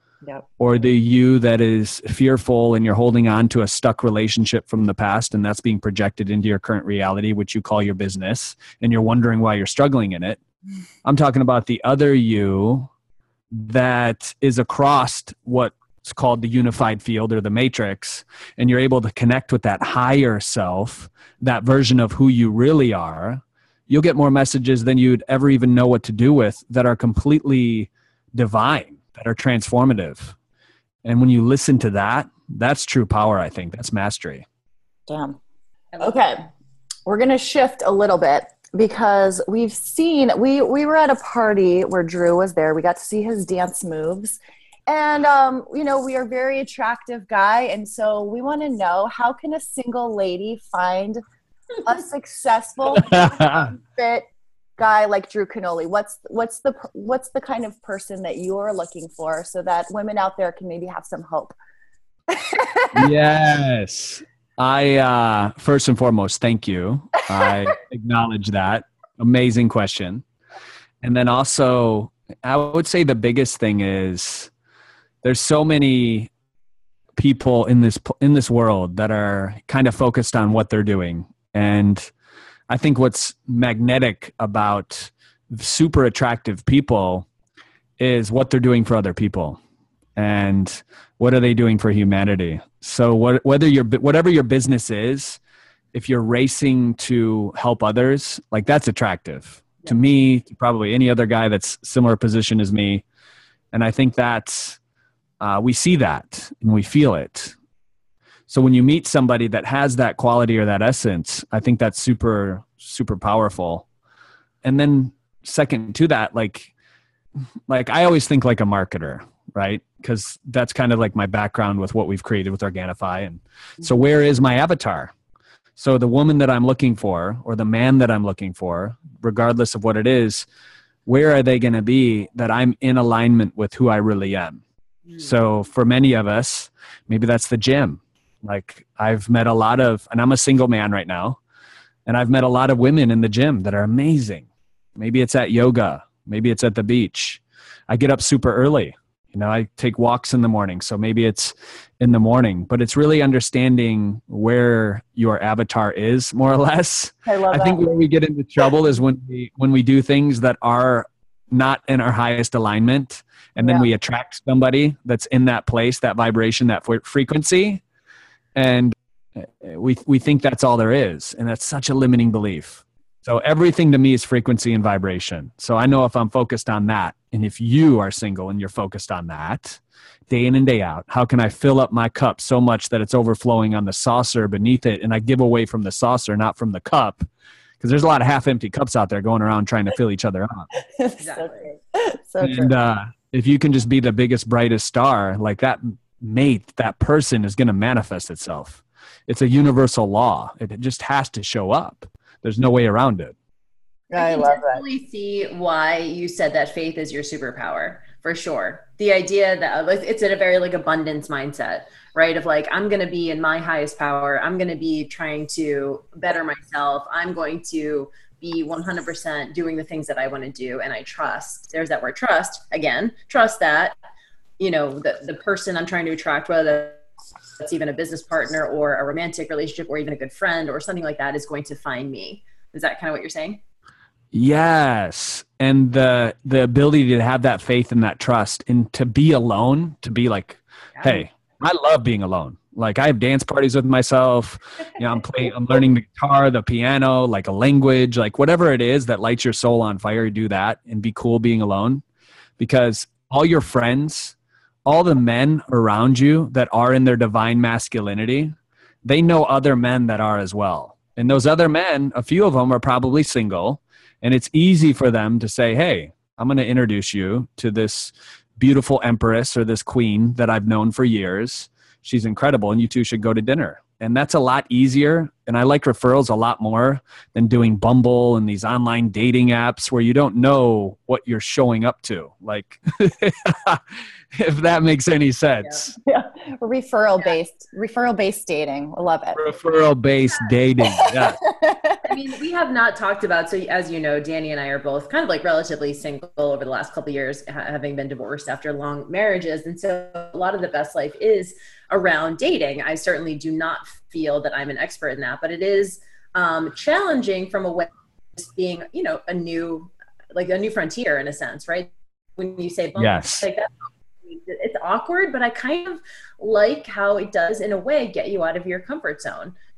Yep. Or the you that is fearful and you're holding on to a stuck relationship from the past and that's being projected into your current reality, which you call your business, and you're wondering why you're struggling in it. I'm talking about the other you that is across what it's called the unified field or the matrix and you're able to connect with that higher self that version of who you really are you'll get more messages than you'd ever even know what to do with that are completely divine that are transformative and when you listen to that that's true power i think that's mastery Damn. Okay. We're going to shift a little bit because we've seen we we were at a party where Drew was there. We got to see his dance moves. And um, you know, we are very attractive guy and so we want to know how can a single lady find a successful fit guy like Drew Canole? What's what's the what's the kind of person that you're looking for so that women out there can maybe have some hope? yes I uh, first and foremost, thank you. I acknowledge that. Amazing question. And then also, I would say the biggest thing is there's so many people in this in this world that are kind of focused on what they're doing, and I think what's magnetic about super attractive people is what they're doing for other people and what are they doing for humanity. So what, whether your whatever your business is if you're racing to help others like that's attractive. Yeah. to me to probably any other guy that's similar position as me. And i think that uh, we see that and we feel it so when you meet somebody that has that quality or that essence i think that's super super powerful and then second to that like like i always think like a marketer right? Because that's kind of like my background with what we've created with Organifi. And so, where is my avatar? So, the woman that I'm looking for, or the man that I'm looking for, regardless of what it is, where are they going to be that I'm in alignment with who I really am? So, for many of us, maybe that's the gym. Like, I've met a lot of, and I'm a single man right now, and I've met a lot of women in the gym that are amazing. Maybe it's at yoga, maybe it's at the beach. I get up super early you know i take walks in the morning so maybe it's in the morning but it's really understanding where your avatar is more or less i, love I think where we get into trouble is when we when we do things that are not in our highest alignment and then yeah. we attract somebody that's in that place that vibration that frequency and uh, we we think that's all there is and that's such a limiting belief so everything to me is frequency and vibration. So I know if I'm focused on that, and if you are single and you're focused on that, day in and day out, how can I fill up my cup so much that it's overflowing on the saucer beneath it, and I give away from the saucer, not from the cup? Because there's a lot of half-empty cups out there going around trying to fill each other up. exactly. So true. and uh, if you can just be the biggest, brightest star, like that mate, that person is going to manifest itself. It's a universal law. It just has to show up there's no way around it. I, I love definitely that. see why you said that faith is your superpower for sure. The idea that it's in a very like abundance mindset, right? Of like, I'm going to be in my highest power. I'm going to be trying to better myself. I'm going to be 100% doing the things that I want to do. And I trust, there's that word trust again, trust that, you know, the, the person I'm trying to attract, whether that's even a business partner or a romantic relationship or even a good friend or something like that is going to find me. Is that kind of what you're saying? Yes. And the the ability to have that faith and that trust and to be alone, to be like, yeah. hey, I love being alone. Like I have dance parties with myself. You know, I'm playing I'm learning the guitar, the piano, like a language, like whatever it is that lights your soul on fire, do that and be cool being alone. Because all your friends all the men around you that are in their divine masculinity, they know other men that are as well. And those other men, a few of them are probably single, and it's easy for them to say, "Hey, I'm going to introduce you to this beautiful empress or this queen that I've known for years. She's incredible and you two should go to dinner." And that's a lot easier. And I like referrals a lot more than doing Bumble and these online dating apps where you don't know what you're showing up to. Like, if that makes any sense. Yeah. yeah. Referral based, referral based dating. I love it. Referral based dating. Yeah. I mean, we have not talked about, so as you know, Danny and I are both kind of like relatively single over the last couple years, having been divorced after long marriages. And so a lot of the best life is around dating. I certainly do not feel that I'm an expert in that, but it is um, challenging from a way just being, you know, a new, like a new frontier in a sense, right? When you say, yes. like that, it's awkward, but I kind of like how it does, in a way, get you out of your comfort zone.